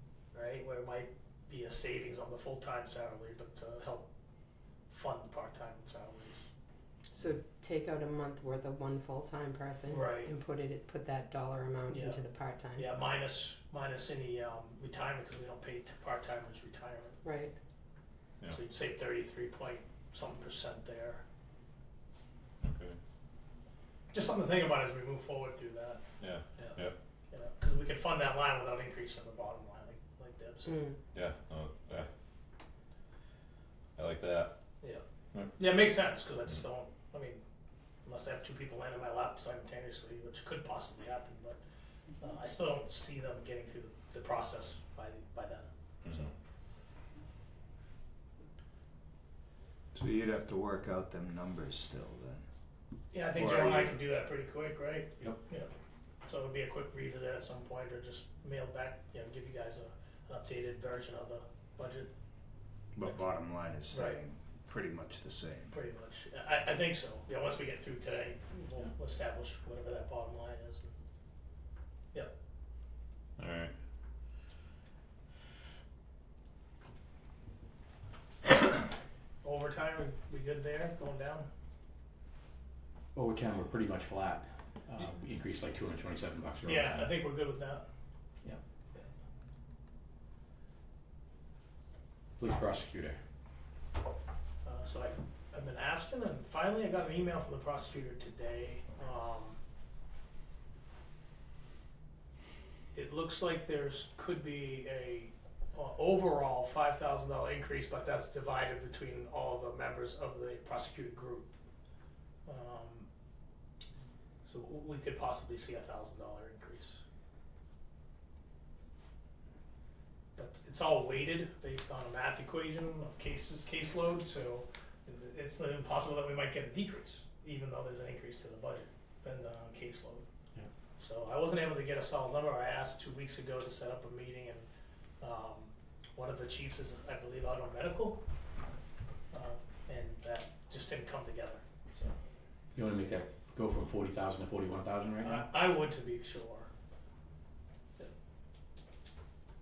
right, where it might be a savings on the full-time salary, but to help fund the part-time salaries. So take out a month worth of one full-time person. Right. And put it, put that dollar amount Yeah. into the part-time. Yeah, minus, minus any, um, retirement, cause we don't pay t- part-timers retirement. Right, Yeah. So you'd save thirty-three point some percent there. okay, Just something to think about as we move forward through that. yeah, Yeah. Yep. You know, cause we can fund that line without increasing the bottom line, like, like Deb said. mm, yeah, no, yeah. I like that, Yeah. Right. Yeah, it makes sense because I just don't. I mean, unless I have two people land in my lap simultaneously, which could possibly happen, but uh, I still don't see them getting through the, the process by by then. mhm, So you'd have to work out them numbers still then. Yeah, I think Or Joe are and I you- can do that pretty quick, right? Yep. Yeah. So it would be a quick revisit at some point, or just mail back. You know, give you guys a, an updated version of the budget. But bottom line is Right. staying pretty much the same. Pretty much. I, I think so. Yeah. Once we get through today, we'll, we'll establish whatever that bottom line is. alright. Overtime, we, we good there? Going down? Over time, we're pretty much flat, uh, we increased like two hundred twenty-seven bucks for Yeah, I overtime. think we're good with that. Police prosecutor, Uh, so I, I've been asking, and finally I got an email from the prosecutor today. Um, it looks like there's could be a uh, overall five thousand dollar increase, but that's divided between all the members of the prosecuted group. Um, so w- we could possibly see a thousand dollar increase. but it's all weighted based on a math equation of cases caseload, so it's not impossible that we might get a decrease, even though there's an increase to the budget and the caseload. Yeah. So I wasn't able to get a solid number. I asked two weeks ago to set up a meeting, and um, one of the chiefs is, I believe, out on medical, uh, and that just didn't come together. So you wanna make that go from forty thousand to forty-one thousand right now? I, I would to be sure.